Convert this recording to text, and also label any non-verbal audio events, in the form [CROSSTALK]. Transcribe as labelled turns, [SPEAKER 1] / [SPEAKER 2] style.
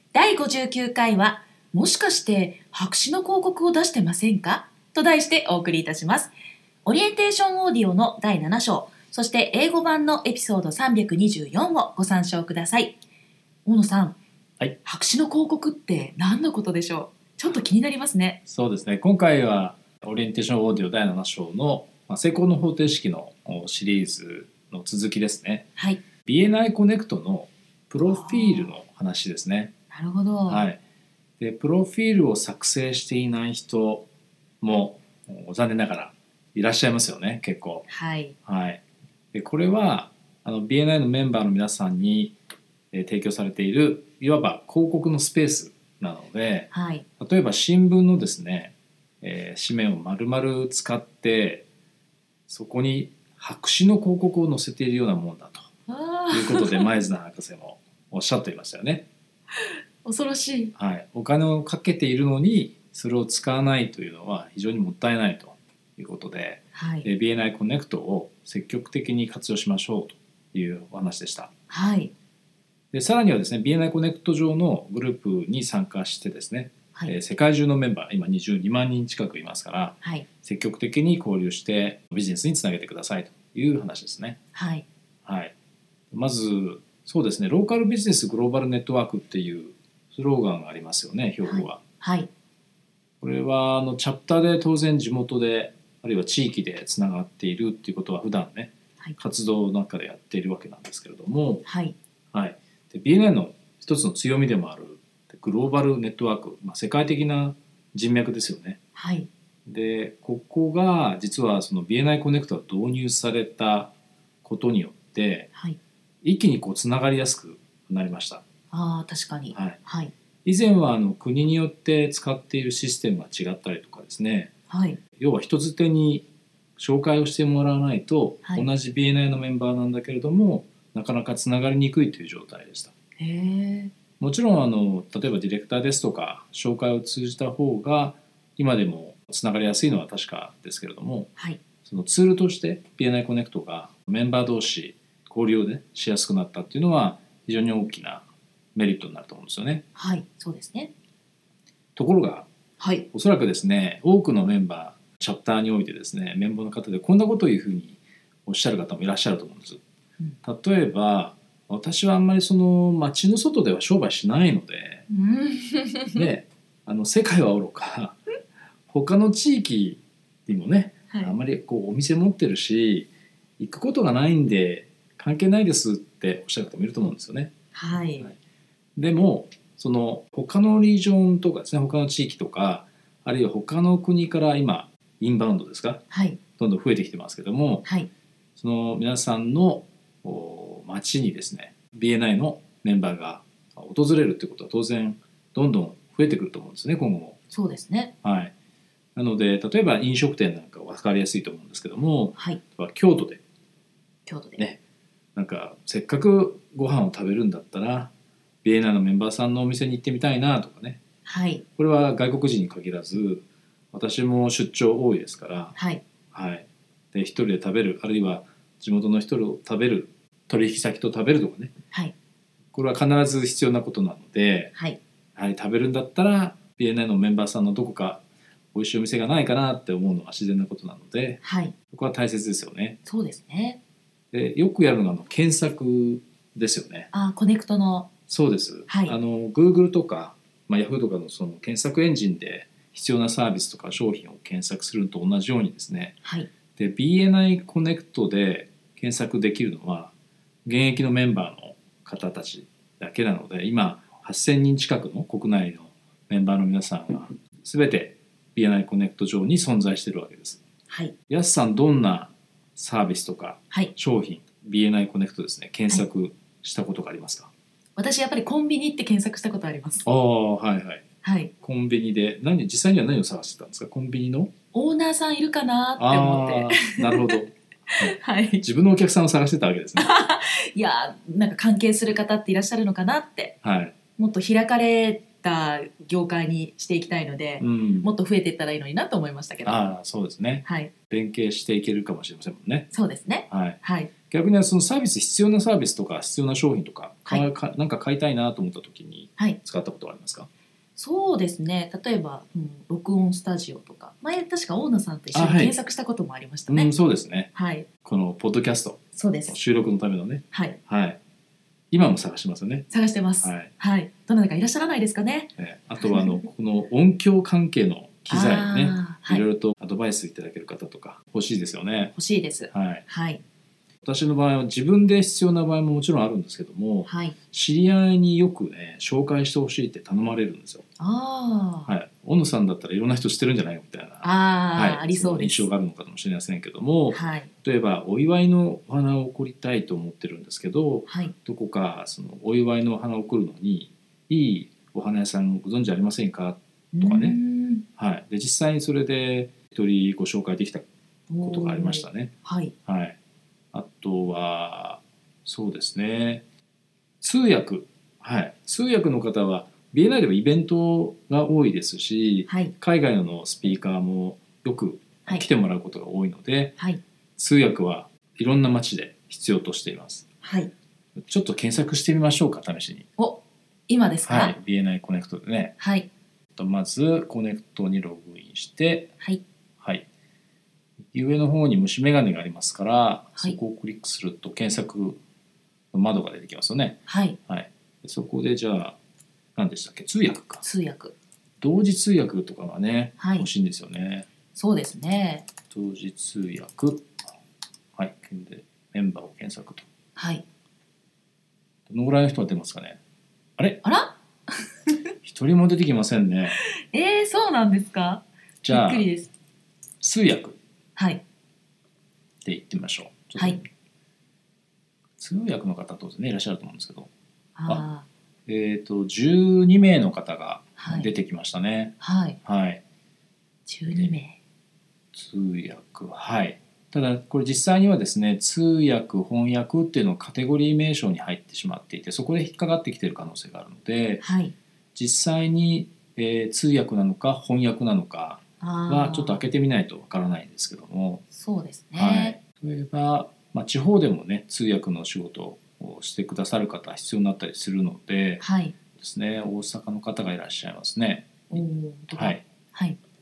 [SPEAKER 1] 第59回は「もしかして白紙の広告を出してませんか?」と題してお送りいたします。オリエンテーションオーディオの第7章そして英語版のエピソード324をご参照ください。大野さん、
[SPEAKER 2] はい
[SPEAKER 1] 白紙の広告って何のことでしょうちょっと気になりますね。
[SPEAKER 2] そうですね。今回はオリエンテーションオーディオ第7章のまあ成功の方程式のおシリーズの続きですね。
[SPEAKER 1] はい、
[SPEAKER 2] BNI コネクトのプロフィールの話ですね。
[SPEAKER 1] なるほど。
[SPEAKER 2] はい。で、プロフィールを作成していない人もお残念ながらいらっしゃいますよね。結構。
[SPEAKER 1] はい、
[SPEAKER 2] はい、でこれはあの BNI のメンバーの皆さんにえー提供されているいわば広告のスペースなので
[SPEAKER 1] はい、
[SPEAKER 2] 例えば新聞のですね、えー紙面を丸々使ってそこに白紙の広告を載せているようなもんだと
[SPEAKER 1] あ
[SPEAKER 2] いうこ
[SPEAKER 1] [LAUGHS]
[SPEAKER 2] とで前綱博士もおっしゃっていましたよね。
[SPEAKER 1] ー恐ろしい。
[SPEAKER 2] はい、お金をかけているのにそれを使わないというのは非常にもったいないということで。
[SPEAKER 1] はい、
[SPEAKER 2] えー BNI コネクトを積極的に活用しましょうというお話でした
[SPEAKER 1] はい、
[SPEAKER 2] でさらにはですね BNI コネクト上のグループに参加してですね、
[SPEAKER 1] は
[SPEAKER 2] え
[SPEAKER 1] い
[SPEAKER 2] ー、世界中のメンバー今22万人近くいますから
[SPEAKER 1] はい、
[SPEAKER 2] 積極的に交流してビジネスにつなげてくださいという話ですね、
[SPEAKER 1] はい、
[SPEAKER 2] はい、まずそうですねローカルビジネスグローバルネットワークっていうスローガンがありますよね標語は、
[SPEAKER 1] はい、
[SPEAKER 2] これはあのチャプターで当然地元であるいは地域でつながっているっていうことは普段ね
[SPEAKER 1] はい、
[SPEAKER 2] 活動の中でやっているわけなんですけれども、
[SPEAKER 1] はい、
[SPEAKER 2] はい、で BNI の一つの強みでもあるグローバルネットワーク、まあ、世界的な人脈ですよね。
[SPEAKER 1] はい、
[SPEAKER 2] でここが実はその BNI コネクトが導入されたことによって
[SPEAKER 1] はい、
[SPEAKER 2] 一気にこうつながりやすくなりました。
[SPEAKER 1] ああ、確かに。
[SPEAKER 2] はい、
[SPEAKER 1] はい、
[SPEAKER 2] 以前はあの国によって使っているシステムが違ったりとかですね
[SPEAKER 1] はい、
[SPEAKER 2] 要は人づてに紹介をしてもらわないと、
[SPEAKER 1] はい
[SPEAKER 2] 同じ BNI のメンバーなんだけれどもなかなかつながりにくいという状態でした
[SPEAKER 1] へえ、
[SPEAKER 2] もちろんあの例えばディレクターですとか紹介を通じた方が今でもつながりやすいのは確かですけれども
[SPEAKER 1] はい、
[SPEAKER 2] そのツールとして BNI コネクトがメンバー同士交流を、ね、しやすくなったっていうのは非常に大きなメリットになると思うんですよね
[SPEAKER 1] はい、そうですね。
[SPEAKER 2] ところが
[SPEAKER 1] はい、
[SPEAKER 2] おそらくですね多くのメンバーチャプターにおいてですねメンバーの方でこんなことをいうふうにおっしゃる方もいらっしゃると思うんです、例えば私はあんまりその街の外では商売しないの
[SPEAKER 1] [LAUGHS]
[SPEAKER 2] で
[SPEAKER 1] うん、
[SPEAKER 2] ねあの世界はおろか他の地域にもね、
[SPEAKER 1] はい
[SPEAKER 2] あんまりこうお店持ってるし行くことがないんで関係ないですっておっしゃる方もいると思うんですよね
[SPEAKER 1] はい
[SPEAKER 2] は、いでもその他のリージョンとかですね他の地域とかあるいは他の国から今インバウンドですか
[SPEAKER 1] はい、
[SPEAKER 2] どんどん増えてきてますけども
[SPEAKER 1] はい、
[SPEAKER 2] その皆さんのお街にですね BNI のメンバーが訪れるってことは当然どんどん増えてくると思うんですね今後も。
[SPEAKER 1] そうですね。
[SPEAKER 2] はい、なので例えば飲食店なんかは分かりやすいと思うんですけども
[SPEAKER 1] はい、
[SPEAKER 2] 京都で
[SPEAKER 1] 京都で。
[SPEAKER 2] ねなんかせっかくご飯を食べるんだったら BNI のメンバーさんのお店に行ってみたいなとかね
[SPEAKER 1] はい、
[SPEAKER 2] これは外国人に限らず私も出張多いですから、
[SPEAKER 1] はい、
[SPEAKER 2] はい、で一人で食べるあるいは地元の人と食べる取引先と食べるとかね
[SPEAKER 1] はい、
[SPEAKER 2] これは必ず必要なことなので、
[SPEAKER 1] はい、
[SPEAKER 2] はい、食べるんだったら BNI のメンバーさんのどこか美味しいお店がないかなって思うのは自然なことなので
[SPEAKER 1] はい、
[SPEAKER 2] ここは大切ですよね。
[SPEAKER 1] そうですね。
[SPEAKER 2] でよくやるのがあの検索ですよね。
[SPEAKER 1] あー、コネクトの、
[SPEAKER 2] そうです、
[SPEAKER 1] はい
[SPEAKER 2] あの Google とか、まあ、Yahoo とかのその検索エンジンで必要なサービスとか商品を検索するのと同じようにですね
[SPEAKER 1] はい、
[SPEAKER 2] で BNI コネクトで検索できるのは現役のメンバーの方たちだけなので今8,000人近くの国内のメンバーの皆さんが全て BNI コネクト上に存在してるわけです。
[SPEAKER 1] はい、
[SPEAKER 2] やすさんどんなサービスとか
[SPEAKER 1] はい。
[SPEAKER 2] 商品 BNI コネクトですね検索したことがありますか、
[SPEAKER 1] 私やっぱりコンビニって検索したことあります。
[SPEAKER 2] ああはいはい
[SPEAKER 1] はい、
[SPEAKER 2] コンビニで何実際には何を探してたんですかコンビニの
[SPEAKER 1] オーナーさんいるかなって思
[SPEAKER 2] あ
[SPEAKER 1] って。
[SPEAKER 2] あなる
[SPEAKER 1] [LAUGHS]
[SPEAKER 2] ほど
[SPEAKER 1] はい、
[SPEAKER 2] 自分のお客さんを探してたわけですね
[SPEAKER 1] いやーなんか関係する方っていらっしゃるのかなって
[SPEAKER 2] はい
[SPEAKER 1] もっと開かれた業界にしていきたいので、
[SPEAKER 2] うん、
[SPEAKER 1] もっと増えていったらいいのになと思いましたけど
[SPEAKER 2] ああそうですね
[SPEAKER 1] はい
[SPEAKER 2] 連携していけるかもしれませんもんね、
[SPEAKER 1] そうですね
[SPEAKER 2] はい、
[SPEAKER 1] はい
[SPEAKER 2] 逆にそのサービス必要なサービスとか必要な商品とか,か、
[SPEAKER 1] は
[SPEAKER 2] かなんか買いたいなと思った時に
[SPEAKER 1] はい
[SPEAKER 2] 使ったことはありますか
[SPEAKER 1] そうですね例えば、うん、録音スタジオとか前確か大野さんと一緒に
[SPEAKER 2] あはい
[SPEAKER 1] 検索したこともありました
[SPEAKER 2] う
[SPEAKER 1] ね
[SPEAKER 2] ん、そうですね
[SPEAKER 1] はい
[SPEAKER 2] このポッドキャスト
[SPEAKER 1] そうです
[SPEAKER 2] 収録のためのね
[SPEAKER 1] はい
[SPEAKER 2] はい今も探しますよね
[SPEAKER 1] 探してます
[SPEAKER 2] は
[SPEAKER 1] はい、
[SPEAKER 2] い、
[SPEAKER 1] どなたかいらっしゃらないですかね
[SPEAKER 2] えーあとはあのこの音響関係の機材をね
[SPEAKER 1] あーはいい
[SPEAKER 2] ろいろとアドバイスいただける方とか欲しいですよね
[SPEAKER 1] 欲しいです
[SPEAKER 2] はい
[SPEAKER 1] はい
[SPEAKER 2] 私の場合は自分で必要な場合ももちろんあるんですけども
[SPEAKER 1] はい
[SPEAKER 2] 知り合いによくね紹介してほしいって頼まれるんですよ
[SPEAKER 1] あー、
[SPEAKER 2] はい小野さんだったらいろんな人知ってるんじゃないみたいな
[SPEAKER 1] あー、
[SPEAKER 2] はい、
[SPEAKER 1] ありそうです
[SPEAKER 2] 印象があるのかもしれませんけども、
[SPEAKER 1] はい
[SPEAKER 2] 例えばお祝いのお花を贈りたいと思ってるんですけど
[SPEAKER 1] はい
[SPEAKER 2] どこかそのお祝いのお花を贈るのにいいお花屋さんご存知ありませんか、とかね
[SPEAKER 1] ね
[SPEAKER 2] はい、で実際にそれで一人ご紹介できたことがありましたね。
[SPEAKER 1] はい
[SPEAKER 2] はい、あとはそうですね通訳、はい、通訳の方はビエンナーレはイベントが多いですし
[SPEAKER 1] はい
[SPEAKER 2] 海外のスピーカーもよく
[SPEAKER 1] はい
[SPEAKER 2] 来てもらうことが多いので、
[SPEAKER 1] はい
[SPEAKER 2] 通訳はいろんな町で必要としています
[SPEAKER 1] はい
[SPEAKER 2] ちょっと検索してみましょうか試しに
[SPEAKER 1] お今ですか
[SPEAKER 2] は
[SPEAKER 1] はい
[SPEAKER 2] い BNI コネクトでね
[SPEAKER 1] はい
[SPEAKER 2] とまずコネクトにログインして
[SPEAKER 1] はい、
[SPEAKER 2] はい右上の方に虫眼鏡がありますから、
[SPEAKER 1] い
[SPEAKER 2] そこをクリックすると検索の窓が出てきますよねはいでそこでじゃあ何でしたっけ通訳か
[SPEAKER 1] 通訳
[SPEAKER 2] 同時通訳とかがね、
[SPEAKER 1] はい
[SPEAKER 2] 欲しいんですよね
[SPEAKER 1] そうですね
[SPEAKER 2] 同時通訳はいでメンバーを検索と
[SPEAKER 1] はい
[SPEAKER 2] どのぐらいの人が出ますかねあれ
[SPEAKER 1] あら
[SPEAKER 2] 一人も出てきませんね
[SPEAKER 1] えー、そうなんですか
[SPEAKER 2] じゃあ
[SPEAKER 1] びっくりです
[SPEAKER 2] 通訳
[SPEAKER 1] はい
[SPEAKER 2] で行ってみましょうちょっと
[SPEAKER 1] はい
[SPEAKER 2] 通訳の方当然ねいらっしゃると思うんですけど
[SPEAKER 1] あ
[SPEAKER 2] えっ、と12名の方が
[SPEAKER 1] ーは
[SPEAKER 2] 出
[SPEAKER 1] い
[SPEAKER 2] てきましたね
[SPEAKER 1] はい
[SPEAKER 2] はい、
[SPEAKER 1] 12名
[SPEAKER 2] 通訳はいただこれ実際にはですね通訳翻訳っていうのをカテゴリー名称に入ってしまっていてそこで引っかかってきてる可能性があるので
[SPEAKER 1] はい
[SPEAKER 2] 実際に、えー通訳なのか翻訳なのか
[SPEAKER 1] あ
[SPEAKER 2] は
[SPEAKER 1] ー
[SPEAKER 2] ちょっと開けてみないとわからないんですけども
[SPEAKER 1] そうですね、
[SPEAKER 2] はい、例えば、まあ、地方でもね通訳の仕事をしてくださる方は必要になったりするので
[SPEAKER 1] はい。
[SPEAKER 2] ですね大阪の方がいらっしゃいますね。
[SPEAKER 1] おーとか
[SPEAKER 2] は。い、
[SPEAKER 1] はい。